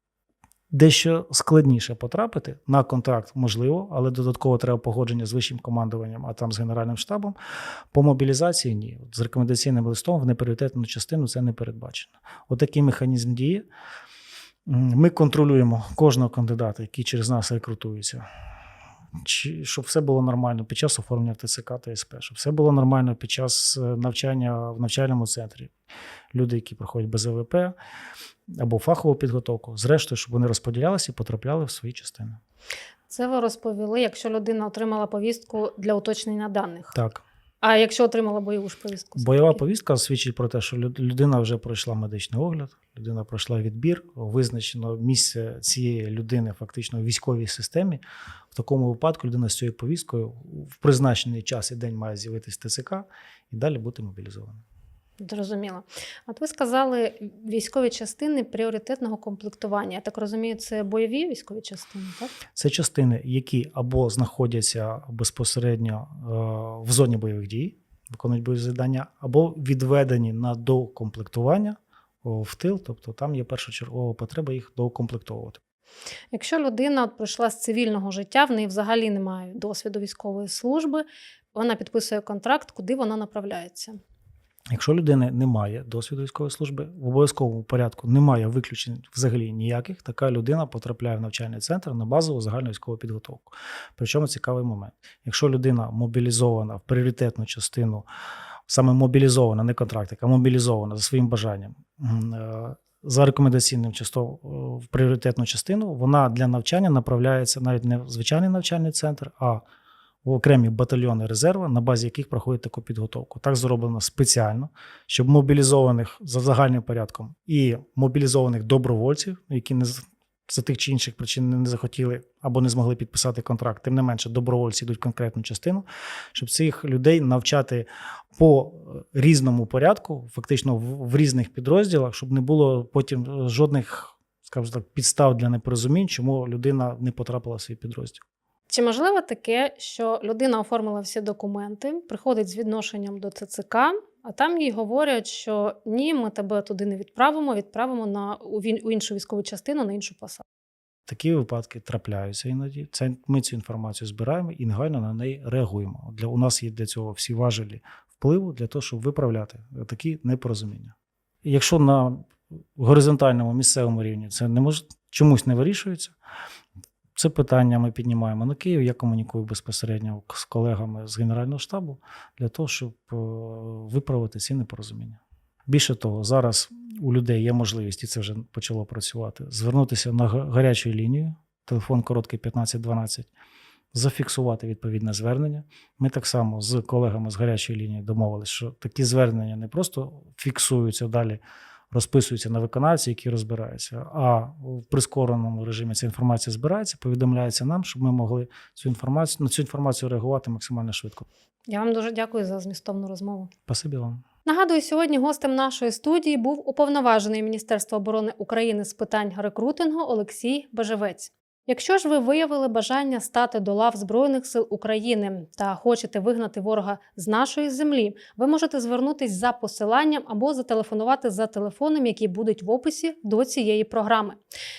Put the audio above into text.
дещо складніше потрапити на контракт, можливо, але додатково треба погодження з вищим командуванням, а там з Генеральним штабом. По мобілізації ні. З рекомендаційним листом в непріоритетну частину це не передбачено. Отакий механізм діє. Ми контролюємо кожного кандидата, який через нас рекрутується. Чи, щоб все було нормально під час оформлення ТЦК та СП, щоб все було нормально під час е, навчання в навчальному центрі. Люди, які проходять без ВВП або фахову підготовку, зрештою, щоб вони розподілялися і потрапляли в свої частини. Це ви розповіли, якщо людина отримала повістку для уточнення даних. Так, А якщо отримала бойову ж повістку? бойова Скільки? повістка свідчить про те, що людина вже пройшла медичний огляд, людина пройшла відбір, визначено місце цієї людини фактично в військовій системі. В такому випадку людина з цією повісткою в призначений час і день має з'явитись ТЦК і далі бути мобілізованим. Зрозуміло. От ви сказали військові частини пріоритетного комплектування. Я так розумію, це бойові військові частини, так? Це частини, які або знаходяться безпосередньо е, в зоні бойових дій, виконують бойові завдання, або відведені на доукомплектування о, в тил, тобто там є першочергова потреба їх доукомплектовувати. Якщо людина от прийшла з цивільного життя, в неї взагалі немає досвіду військової служби, вона підписує контракт, куди вона направляється. Якщо людини немає досвіду військової служби, в обов'язковому порядку немає виключень взагалі ніяких, така людина потрапляє в навчальний центр на базову загальну військову підготовку. Причому цікавий момент. Якщо людина мобілізована в пріоритетну частину, саме мобілізована, не контрактик, а мобілізована за своїм бажанням. е, За рекомендаційним часто в пріоритетну частину вона для навчання направляється навіть не в звичайний навчальний центр, а в окремі батальйони резерву, на базі яких проходить таку підготовку. Так зроблено спеціально, щоб мобілізованих за загальним порядком і мобілізованих добровольців, які не за тих чи інших причин не захотіли або не змогли підписати контракт, тим не менше добровольці йдуть в конкретну частину, щоб цих людей навчати по е, різному порядку, фактично в, в різних підрозділах, щоб не було потім е, жодних, скажімо так, підстав для непорозумінь, чому людина не потрапила в свій підрозділ. Чи можливо таке, що людина оформила всі документи, приходить з відношенням до ЦЦК, а там їй говорять, що ні, ми тебе туди не відправимо, відправимо на у, іншу військову частину на іншу посаду. Такі випадки трапляються іноді. Це ми цю інформацію збираємо і негайно на неї реагуємо. Для у нас є для цього всі важелі впливу для того, щоб виправляти такі непорозуміння. Якщо на горизонтальному місцевому рівні це не мож... чомусь не вирішується, це питання ми піднімаємо на Київ. Я комунікую безпосередньо з колегами з Генерального штабу для того, щоб е, виправити ці непорозуміння. Більше того, зараз у людей є можливість, і це вже почало працювати, звернутися на гарячу лінію, телефон короткий 1512, зафіксувати відповідне звернення. Ми так само з колегами з гарячої лінії домовилися, що такі звернення не просто фіксуються далі, розписуються на виконавці, які розбираються, а в прискореному режимі ця інформація збирається, повідомляється нам, щоб ми могли цю інформацію на цю інформацію реагувати максимально швидко. Я вам дуже дякую за змістовну розмову. Спасибі вам. Нагадую, сьогодні гостем нашої студії був уповноважений Міністерства оборони України з питань рекрутингу Олексій Бежевець. Якщо ж ви виявили бажання стати до лав Збройних сил України та хочете вигнати ворога з нашої землі, ви можете звернутись за посиланням або зателефонувати за телефоном, які будуть в описі до цієї програми.